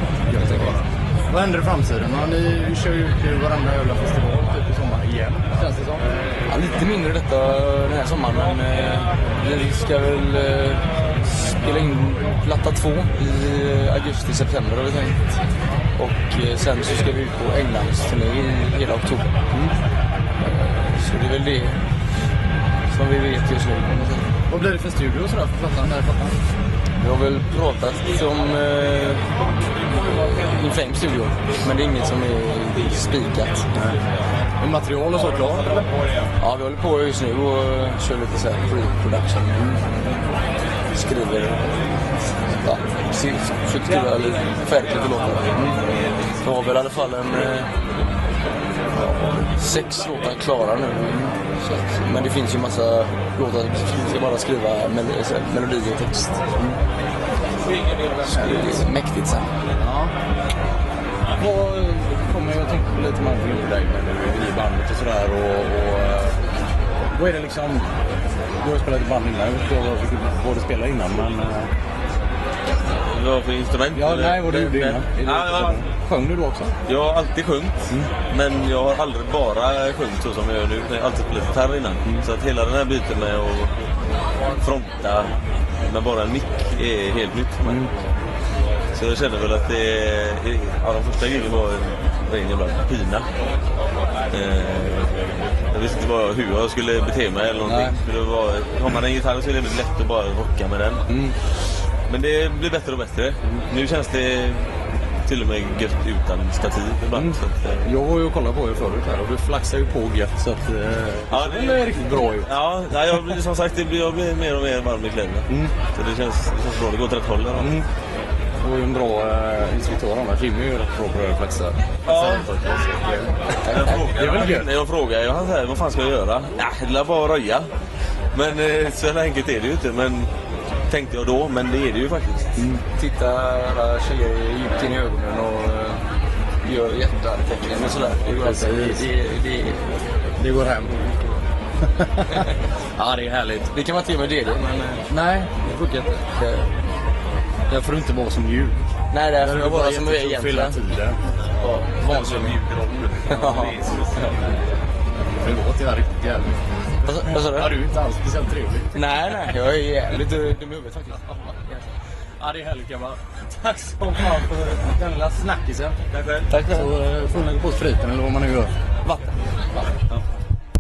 Jag tänker. Vad händer i framtiden? Ja, ni kör ju till varandra jävla festival typ i sommar igen. Eh, Känns det som. Ja, lite mindre detta den här sommaren, men eh, vi ska väl eh, spela in platta två i eh, augusti-september har vi tänkt. Och eh, sen så ska vi ut på Englandsturné i hela oktober. Eh, Så det är väl det som vi vet just nu. kan man säga. Vad blir det för studio och sådär för plattan? När är plattan? Vi har väl pratat om eh, Inflame Studio, men det är inget som är spikat. Är material och så klart eller? Ja, vi håller på just nu och eh, kör lite så här pre-production. Skriver, ja, se- försöker skriva lite färdigt lite låtar. Mm. Vi har väl i alla fall en eh, ja, sex låtar klara nu. Så att- Men det finns ju massa låtar som vi ska bara skriva mel- så här, melodi och text. Mm. Så det är mäktigt sen. Ja. Vad eh, kommer jag att tänka på lite man på dig med nu i bandet och sådär och, och eh, vad är det liksom? Du har ju spelat i band innan, jag vet inte vad du- vad du spelade innan men... eh, Det var för instrument? Ja, eller? nej vad du gjorde innan. Är det- Ja, ja. Sjöng du då också? Jag har alltid sjungit, men jag har aldrig bara sjungit så som jag gör nu. utan Jag har alltid spelat gitarr innan. Så att hela den här biten med att fronta med bara en mick är helt nytt för mig. Så jag känner väl att det är... Ja, de första grejerna var en ren jävla pina. Eh, jag visste inte bara hur jag skulle bete mig eller någonting. Nej. För det var, har man en gitarr så är det väldigt lätt att bara rocka med den. Men det blir bättre och bättre. Nu känns det till och med gött utan stativ ibland. Mm. Så att, eh, Jag var ju och kollade på er förut här och du flaxar ju på gött så att... eh, Ja, det- är riktigt bra ju. ja, nej, jag blir, som sagt, det blir, jag blir mer och mer varm i kläderna. Mm. Så det känns, det känns bra. Det går åt rätt håll. eller? Och en bra eh, instruktör annars. Jimmy är ju rätt bra på att flaxa. Ja. eh, Jag Det är väl frågade, gött. när jag frågade jag, han säger, vad fan ska jag göra? Ja, det lär bara att röja. Men eh, så enkelt är det ju inte. Men, tänkte jag då, men det är det ju faktiskt. Mm. titta alla tjejer djupt in i ögonen och eh, gör hjärtatecken och sådär. Det går alltid. Det, det, det, Det går hem. ja, det är härligt. det kan man inte göra med DD, men eh, Nej, det funkar inte. det, Där får du inte vara som djur. nej, det är jag vara som jag är jättetufft hela egentligen. tiden. Ja, Vansinnig. Ja. Det låter ju riktigt jävligt. Vad sa- Vad sa Ja, du? du är inte alls speciellt trevlig. Nej, nej, jag är jävligt dum i huvudet faktiskt. Ja, det är härligt grabbar. Tack så fan för den lilla snackisen. Tack själv. Tack själv. Så eh, får ni lägga på spriten eller vad man nu gör. Vatten. Ja.